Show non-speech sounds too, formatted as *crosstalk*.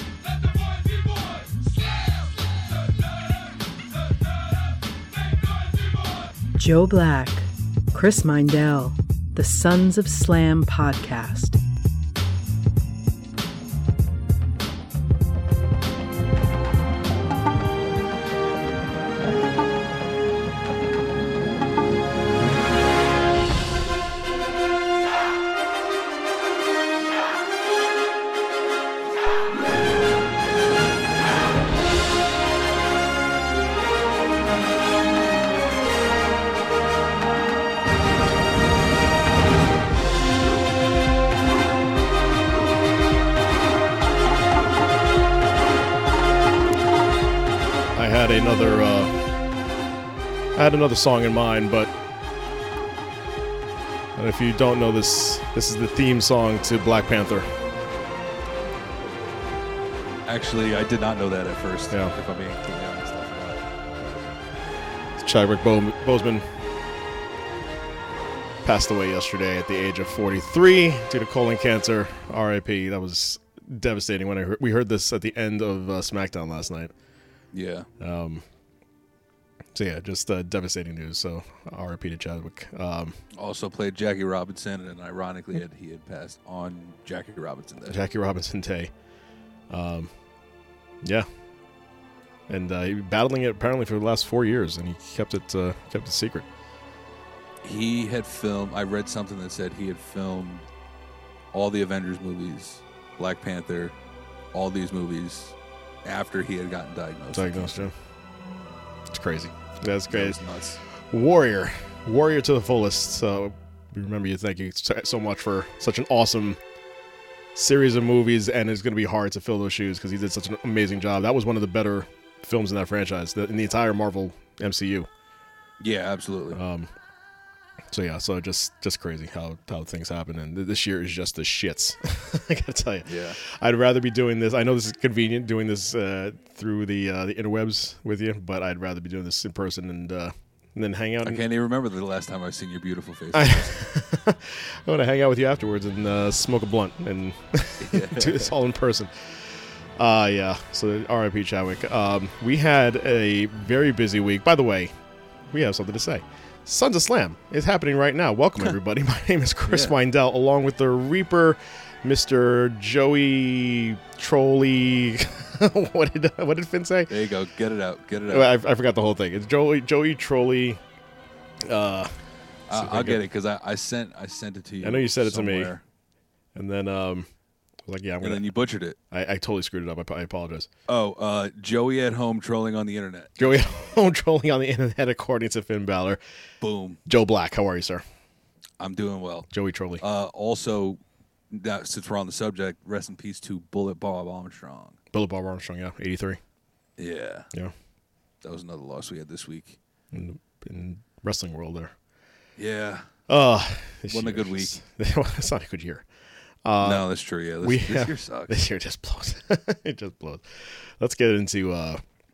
Joe Black, Chris Mindell, the Sons of Slam podcast. I had another uh, I had another song in mind, but and if you don't know this, this is the theme song to Black Panther. Actually, I did not know that at first. Yeah. If I'm being completely honest, I forgot. It's Chadwick Bo- Boseman passed away yesterday at the age of 43 due to colon cancer. R.I.P. That was devastating when I heard, we heard this at the end of uh, SmackDown last night. Yeah. So yeah, just uh, devastating news. So R.I.P. to Chadwick. Um, Also played Jackie Robinson, and ironically, had, he had passed on Jackie Robinson. That Jackie Robinson Tay. Um, yeah, and uh, he was battling it apparently for the last four years, and he kept it uh, kept it secret. he had filmed. I read something that said he had filmed all the Avengers movies, Black Panther, all these movies after he had gotten diagnosed. Diagnosed him. It's crazy. That's That was crazy. nuts. Warrior, warrior to the fullest. So we remember you. Thank you so so much for such an awesome series of movies, and it's going to be hard to fill those shoes because he did such an amazing job. That was one of the better films in that franchise, the, in the entire Marvel MCU. Yeah, absolutely. Um, So yeah, so just just crazy how how things happen, and th- this year is just the shits. *laughs* I gotta tell you, Yeah. I'd rather be doing this. I know this is convenient doing this uh, through the uh, the interwebs with you, but I'd rather be doing this in person and uh, and then hang out. I And, can't even remember the last time I've seen your beautiful *laughs* face. I want to hang out with you afterwards and uh, smoke a blunt *laughs* and *laughs* do this all in person. Uh, yeah. So R.I.P. Chadwick. Um, we had a very busy week. By the way, we have something to say. Sons of Slam is happening right now. *laughs* Welcome everybody. My name is Chris Yeah. Weindell, along with the Reaper, Mister Joey Trolley. *laughs* what did what did Finn say? Oh, there you go. Get it out. Get it I, out. I forgot the whole thing. It's Joey Joey Trolley. Uh, I, if I I'll get- get it because I, I sent I sent it to you. I know you sent it to me. somewhere, and then um, I was like, yeah, I'm and gonna. then you butchered it. I, I totally screwed it up. I, I apologize. Oh, uh, Joey at home trolling on the internet. Joey *laughs* Home trolling on the internet, according to Finn Balor. Boom. Joe Black, how are you, sir? I'm doing well. Joey Trolley. Uh, also, that, since we're on the subject, rest in peace to Bullet Bob Armstrong. Billy Bob Armstrong, yeah, 83. Yeah, Yeah. that was another loss we had this week. In, in wrestling world there. Yeah. Uh, Wasn't a good *laughs* it's not a good year. no, that's true. Yeah, this, Uh, we this have- year sucks. *laughs* This year just blows. *laughs* it just blows. Let's get into uh,